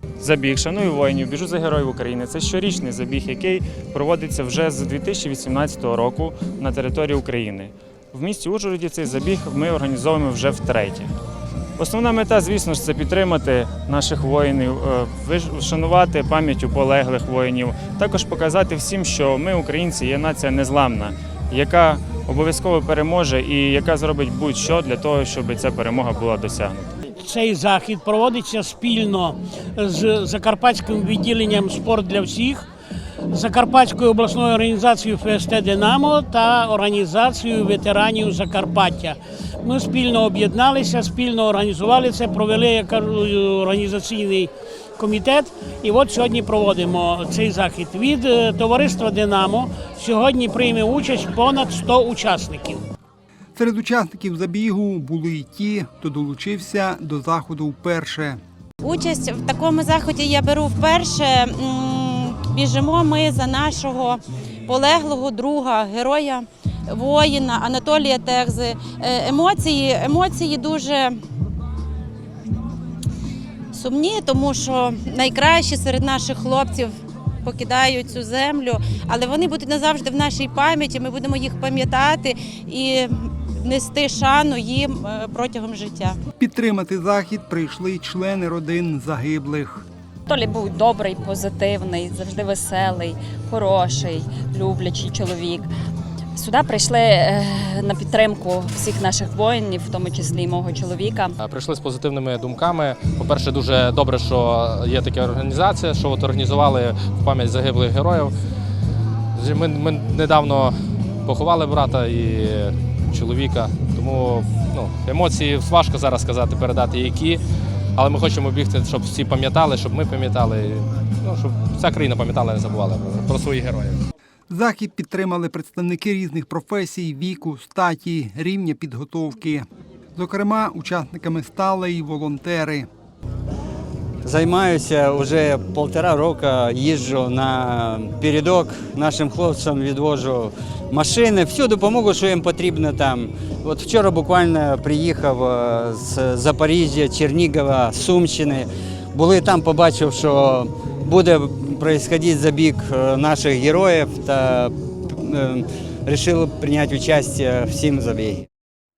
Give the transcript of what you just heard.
Забіг шаную воїнів, біжу за героїв України. Це щорічний забіг, який проводиться вже з 2018 року на території України. В місті Ужгороді цей забіг ми організовуємо вже втретє. Основна мета, звісно ж, це підтримати наших воїнів, е, вшанувати пам'яттю полеглих воїнів, також показати всім, що ми, українці, є нація незламна, яка обов'язково переможе і яка зробить будь-що для того, щоб ця перемога була досягнута. Цей захід проводиться спільно з Закарпатським відділенням Спорт для всіх, Закарпатською обласною організацією ФСТ Динамо та організацією ветеранів Закарпаття. Ми спільно об'єдналися, спільно організували це, провели як кажу, організаційний комітет. І от сьогодні проводимо цей захід. Від е, товариства Динамо сьогодні прийме участь понад 100 учасників. Серед учасників забігу були й ті, хто долучився до заходу вперше. Участь в такому заході я беру вперше. Біжимо ми за нашого полеглого друга, героя, воїна Анатолія Тегзи. Е, Емоції, емоції дуже сумні, тому що найкращі серед наших хлопців покидають цю землю, але вони будуть назавжди в нашій пам'яті. Ми будемо їх пам'ятати і нести шану їм е, протягом життя. Підтримати захід прийшли й члени родин загиблих. Толі був добрий, позитивний, завжди веселий, хороший, люблячий чоловік. Сюди прийшли е, на підтримку всіх наших воїнів, в тому числі і мого чоловіка. Е, Прийшли з позитивними думками. По-перше, дуже добре, що є така організація, що от організували в пам'ять загиблих героїв. Ми, ми недавно поховали брата і чоловіка, тому ну, емоції важко зараз сказати, передати які. Але ми хочемо бігти, щоб всі пам'ятали, щоб ми пам'ятали, ну, щоб вся країна пам'ятала і не забувала про- своїх героїв. Захід підтримали представники різних професій, віку, статі, рівня підготовки. Зокрема, учасниками стали й волонтери. Займаюся вже півтора року, їжджу на передок, нашим хлопцям відвожу машини, всю допомогу, що їм потрібно там. От вчора буквально приїхав е, з Запоріжжя, Чернігова, Сумщини. Були там, побачив, що буде відбуватися забіг е, наших героїв та вирішив прийняти участь в цьому забігі.